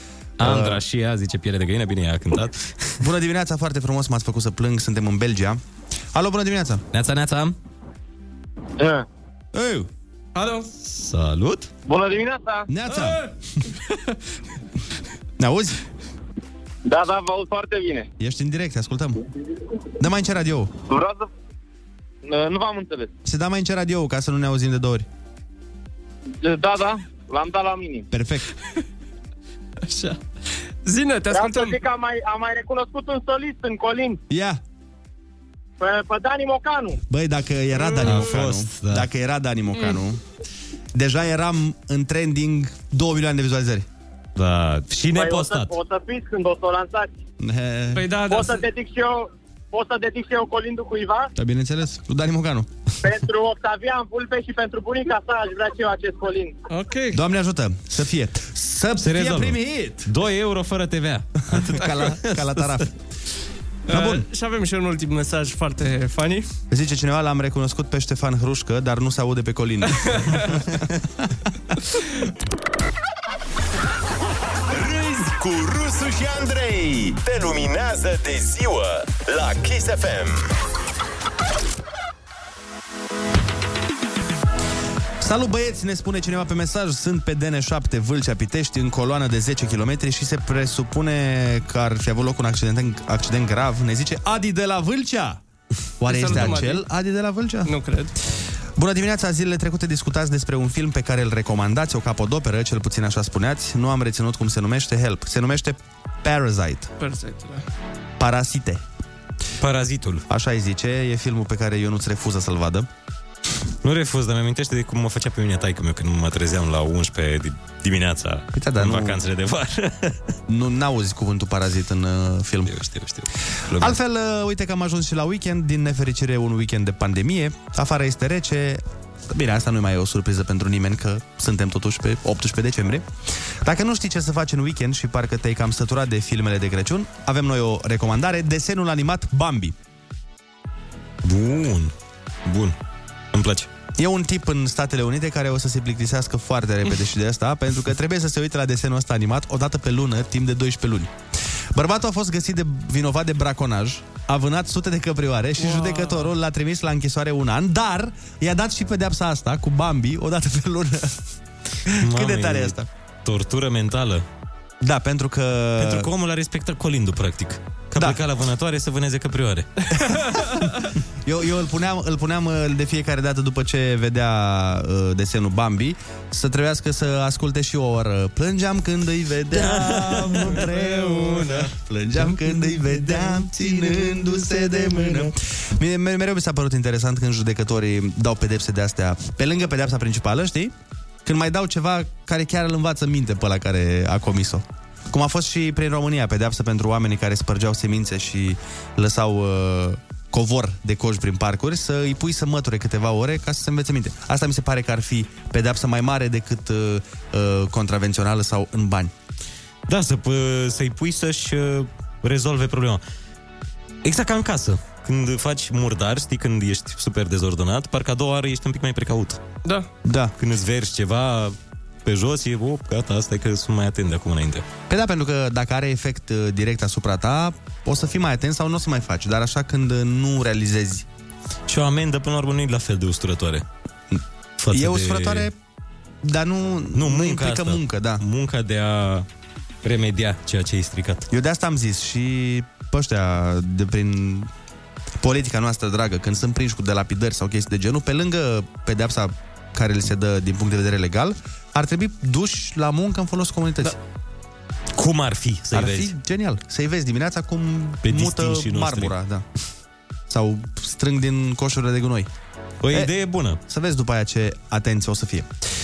Andra și ea zice piele de găină, bine, ea a cântat. Bună dimineața, foarte frumos, m-ați făcut să plâng, suntem în Belgia. Alo, bună dimineața! Neața, neața. Ei, Alo? Salut. Bună dimineața! Neața! Ne auzi? Da, da, vă aud foarte bine. Ești în direct, te ascultăm. Dă mai încet radio Vreau să... Uh, Nu v-am înțeles. Se da mai încet radio ca să nu ne auzim de două ori. Da, da, l-am dat la minim. Perfect. Așa. Zine, te Vreau să ascultăm. zic că am mai, am mai recunoscut un solist în Colin, Ia! pe, pe Dani Mocanu. Băi, dacă era Dani A Mocanu, fost, da. dacă era Dani Mocanu, deja eram în trending 2 milioane de vizualizări. Da, și Păi nepostat. o, să, o să fiți când o să o lansați. Păi da, da. Pot să dedic și eu, pot să dedic și eu Colindul cuiva? Da, bineînțeles, cu Dani Mocanu. pentru Octavian Vulpe și pentru bunica sa aș vrea și eu acest Colind. Ok. Doamne ajută, să fie. Să Se fie rezolvă. primit! 2 euro fără TVA. Ca la, ca la taraf. Da, bun. Uh, și avem și un ultim mesaj foarte funny. Zice cineva, l-am recunoscut pe Ștefan Hrușcă, dar nu se aude pe colin. Râzi cu Rusu și Andrei. Te luminează de ziua la Kiss FM. Salut băieți, ne spune cineva pe mesaj Sunt pe DN7 Vâlcea Pitești În coloană de 10 km Și se presupune că ar fi avut loc un accident, accident grav Ne zice Adi de la Vâlcea Oare Te este salutăm, acel Adi de la Vâlcea? Nu cred. Bună dimineața, zilele trecute discutați despre un film pe care îl recomandați, o capodoperă, cel puțin așa spuneați. Nu am reținut cum se numește, help. Se numește Parasite, Perfect. Da. Parasite. Parazitul. Așa îi zice, e filmul pe care eu nu-ți refuză să-l vadă. Nu refuz, dar mi-amintește de cum mă făcea pe mine taică meu când mă trezeam la 11 di- dimineața Uite, dar în nu- vacanțele de vară. Nu n-auzi cuvântul parazit în uh, film. Știu, știu, știu. Altfel, uh, uite că am ajuns și la weekend, din nefericire un weekend de pandemie. Afară este rece. Bine, asta nu mai e o surpriză pentru nimeni, că suntem totuși pe 18 decembrie. Dacă nu știi ce să faci în weekend și parcă te-ai cam săturat de filmele de Crăciun, avem noi o recomandare, desenul animat Bambi. Bun. Bun. Îmi place. E un tip în Statele Unite care o să se plictisească foarte repede și de asta, pentru că trebuie să se uite la desenul ăsta animat o dată pe lună, timp de 12 luni. Bărbatul a fost găsit de vinovat de braconaj, a vânat sute de căprioare și wow. judecătorul l-a trimis la închisoare un an, dar i-a dat și pedeapsa asta cu Bambi o dată pe lună. Cât de Mamă, tare e e asta? Tortură mentală. Da, pentru că... Pentru că omul a respectat colindul, practic. Că da. pleca la vânătoare să vâneze căprioare. Eu, eu îl, puneam, îl puneam uh, de fiecare dată după ce vedea uh, desenul Bambi să trebuiască să asculte și o oră. Plângeam când îi vedeam împreună, plângeam când îi vedeam ținându-se de mână. Mie, mere- mereu mi s-a părut interesant când judecătorii dau pedepse de astea, pe lângă pedepsa principală, știi? Când mai dau ceva care chiar îl învață minte pe la care a comis-o. Cum a fost și prin România, pedeapsă pentru oamenii care spărgeau semințe și lăsau uh, covor de coș prin parcuri, să îi pui să măture câteva ore ca să se învețe minte. Asta mi se pare că ar fi pedeapsă mai mare decât uh, uh, contravențională sau în bani. Da, să, p- să-i pui să-și uh, rezolve problema. Exact ca în casă. Când faci murdar, știi, când ești super dezordonat, parcă a doua oară ești un pic mai precaut. Da. Da. Când îți vergi ceva pe jos, e, oh, gata, asta e că sunt mai atent de acum înainte. Pe da, pentru că dacă are efect uh, direct asupra ta, o să fii mai atent sau nu o să mai faci. Dar așa când uh, nu realizezi. Și o amendă, până la urmă, nu e la fel de usturătoare. Față e de- usturătoare, dar nu, Nu, nu munca implică asta. muncă, da. Munca de a remedia ceea ce ai stricat. Eu de asta am zis și pe ăștia de prin politica noastră dragă, când sunt prinși cu delapidări sau chestii de genul, pe lângă pedeapsa care le se dă din punct de vedere legal, ar trebui duși la muncă în folos comunității. Da. Cum ar fi să-i ar vezi? fi genial. Să-i vezi dimineața cum Pe mută distinșii noștri. marmura, da. Sau strâng din coșurile de gunoi. O idee bună. Să vezi după aia ce atenție o să fie.